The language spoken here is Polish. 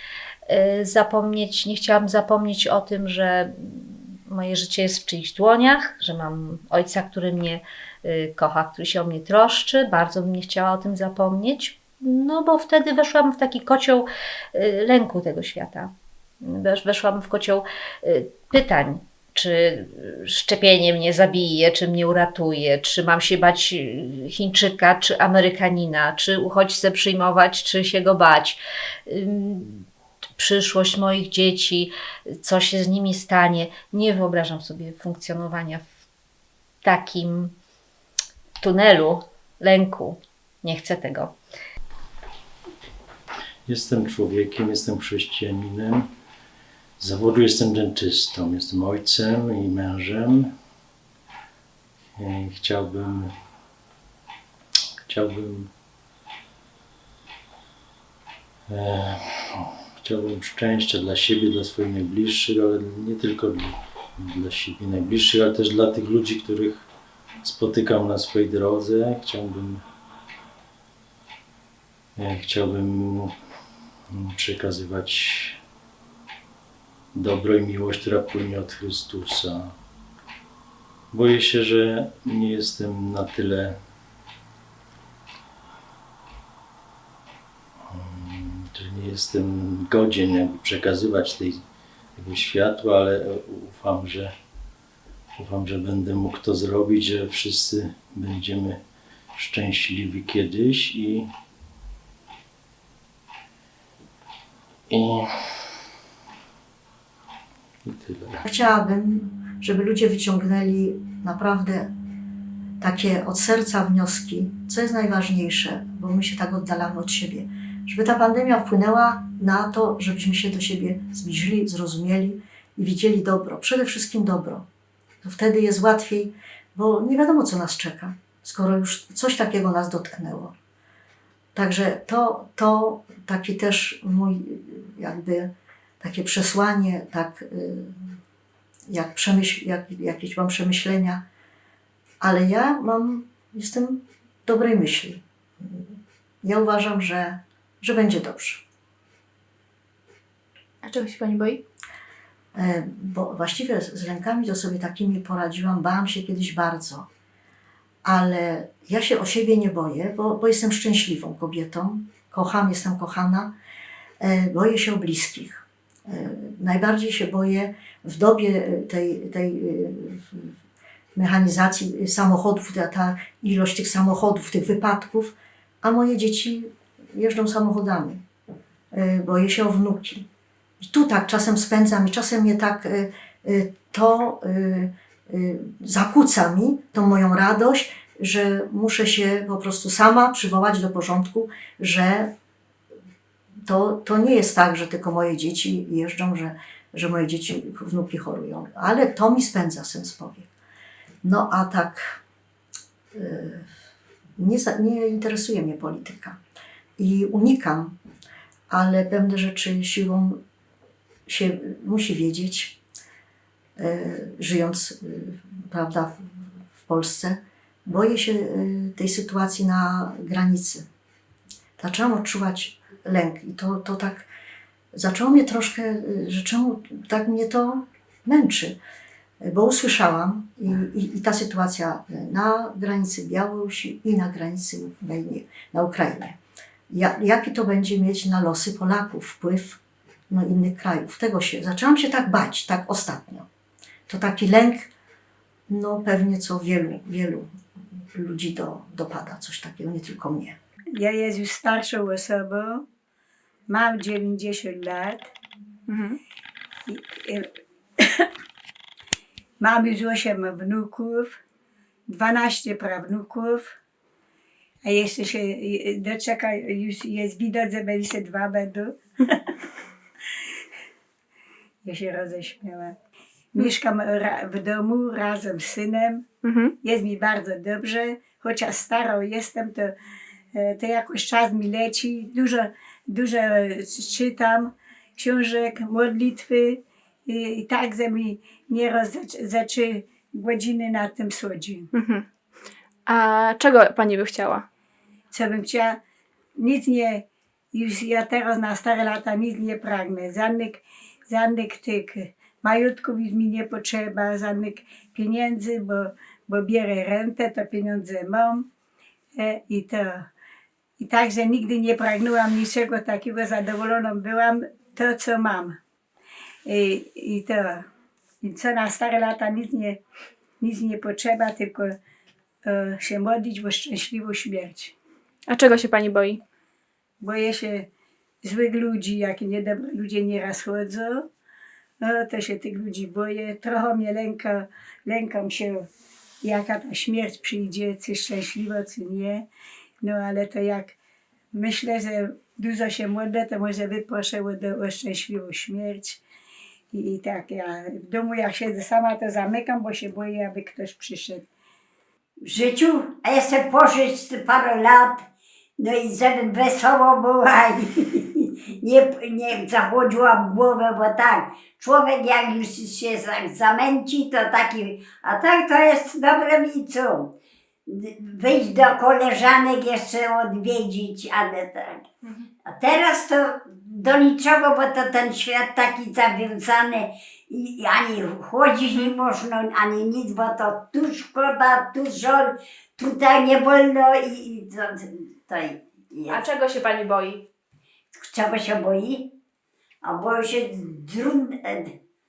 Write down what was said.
Y, Zapomnieć, nie chciałabym zapomnieć o tym, że moje życie jest w czyichś dłoniach, że mam ojca, który mnie y, kocha, który się o mnie troszczy. Bardzo bym nie chciała o tym zapomnieć, no bo wtedy weszłam w taki kocioł lęku tego świata. Wesz- Weszłam w kocioł pytań, czy szczepienie mnie zabije, czy mnie uratuje, czy mam się bać y, Chińczyka, czy Amerykanina, czy uchodźcę przyjmować, czy się go bać. Przyszłość moich dzieci, co się z nimi stanie. Nie wyobrażam sobie funkcjonowania w takim tunelu lęku. Nie chcę tego. Jestem człowiekiem, jestem chrześcijaninem. Z zawodu jestem dentystą, jestem ojcem i mężem. I chciałbym, chciałbym, e, chciałbym szczęścia dla siebie, dla swoich najbliższych, ale nie tylko dla, dla siebie najbliższych, ale też dla tych ludzi, których spotykam na swojej drodze. Chciałbym, e, chciałbym przekazywać dobro i miłość, która płynie od Chrystusa. Boję się, że nie jestem na tyle mm, że nie jestem godzien jakby przekazywać tej tego światła, ale ufam, że ufam, że będę mógł to zrobić, że wszyscy będziemy szczęśliwi kiedyś i i, i tyle. Chciałabym, żeby ludzie wyciągnęli naprawdę takie od serca wnioski, co jest najważniejsze, bo my się tak oddalamy od siebie. Żeby ta pandemia wpłynęła na to, żebyśmy się do siebie zbliżyli, zrozumieli i widzieli dobro, przede wszystkim dobro. To wtedy jest łatwiej, bo nie wiadomo, co nas czeka, skoro już coś takiego nas dotknęło. Także to, to taki też mój jakby takie przesłanie, tak y, jak, przemyśl, jak jakieś mam przemyślenia, ale ja mam, jestem dobrej myśli. Ja uważam, że, że będzie dobrze. A czego się pani boi? E, Bo właściwie z z lękami to sobie takimi poradziłam, bałam się kiedyś bardzo, ale ja się o siebie nie boję, bo, bo jestem szczęśliwą kobietą, kocham, jestem kochana, E, boję się o bliskich. E, Najbardziej się boję w dobie tej, tej e, mechanizacji samochodów, ta, ta ilość tych samochodów, tych wypadków, a moje dzieci jeżdżą samochodami. E, Boję się o wnuki. I tu tak czasem spędzam i czasem mnie tak e, e, to e, e, zakłóca mi tą moją radość, że muszę się po prostu sama przywołać do porządku, że to, to nie jest tak, że tylko moje dzieci jeżdżą, że, że moje dzieci, wnuki chorują, ale to mi spędza sens powiek. No a tak y, nie, nie interesuje mnie polityka i unikam, ale pewne rzeczy siłą się musi wiedzieć, y, żyjąc y, prawda, w, Polsce. Boję się tej sytuacji na granicy. Zaczęłam odczuwać lęk i to, to tak zaczęło mnie troszkę, y, że czemu tak mnie to męczy. Bo usłyszałam i, i, i ta sytuacja na granicy Białorusi i na granicy Ukrainie, na Ukrainie. Ja, jaki to będzie mieć na losy Polaków wpływ no, innych krajów. Tego się, zaczęłam się tak bać, tak ostatnio. To taki lęk, no pewnie co wielu, wielu ludzi do, dopada, coś takiego, nie tylko mnie. Ja jestem starszą osobą, mam 90 lat. I, i, mam już 8 wnuków, 12 prawnuków, a jeszcze się doczeka, już jest widać, że będzie dwa będą. ja się roześmiałam. Mieszkam w domu razem z synem. Jest mi bardzo dobrze, chociaż starą jestem, to, e, to jakoś czas mi leci. Dużo, dużo czytam książek, modlitwy i, tak, że mi nieraz za, za trzy godziny na tym schodzi. Mhm. A czego pani by chciała? Co bym chciała? Nic nie, już ja teraz na stare lata nic nie pragnę. Żadnych, żadnych tych majątków mi nie potrzeba, żadnych pieniędzy, bo, bo bierę rentę, to pieniądze mam e, i to. I także nigdy nie pragnęłam niczego takiego, zadowoloną byłam to, co mam. I, i to. I co na stare lata nic nie, nic nie potrzeba, tylko e, się modlić o szczęśliwą śmierć. A czego się pani boi? Boję się złych ludzi, jak niedobrzy ludzie nieraz chodzą. No to się tych ludzi boję. Trochę mnie lęka, lękam się, jaka ta śmierć przyjdzie, czy szczęśliwa, czy nie. No ale to jak myślę, że dużo się modlę, to może wyproszę do- o szczęśliwą śmierć. I, I tak ja w domu jak siedzę sama, to zamykam, bo się boję, aby ktoś przyszedł. w życiu, a jestem pożyć parę lat, no i żebym wesoło była i nie, nie zachodziła głowę, bo tak, człowiek jak już się zamęci, to taki, a tak to jest dobre mi co, wyjść do koleżanek jeszcze odwiedzić, ale tak. A teraz to do niczego, bo to ten świat taki zawiązany i, i ani chodzić nie można, ani nic, bo to tu szkoda, tu żol, tutaj nie wolno i, i to, to jest. A czego się pani boi? Czego się boi? A boję się drum, e,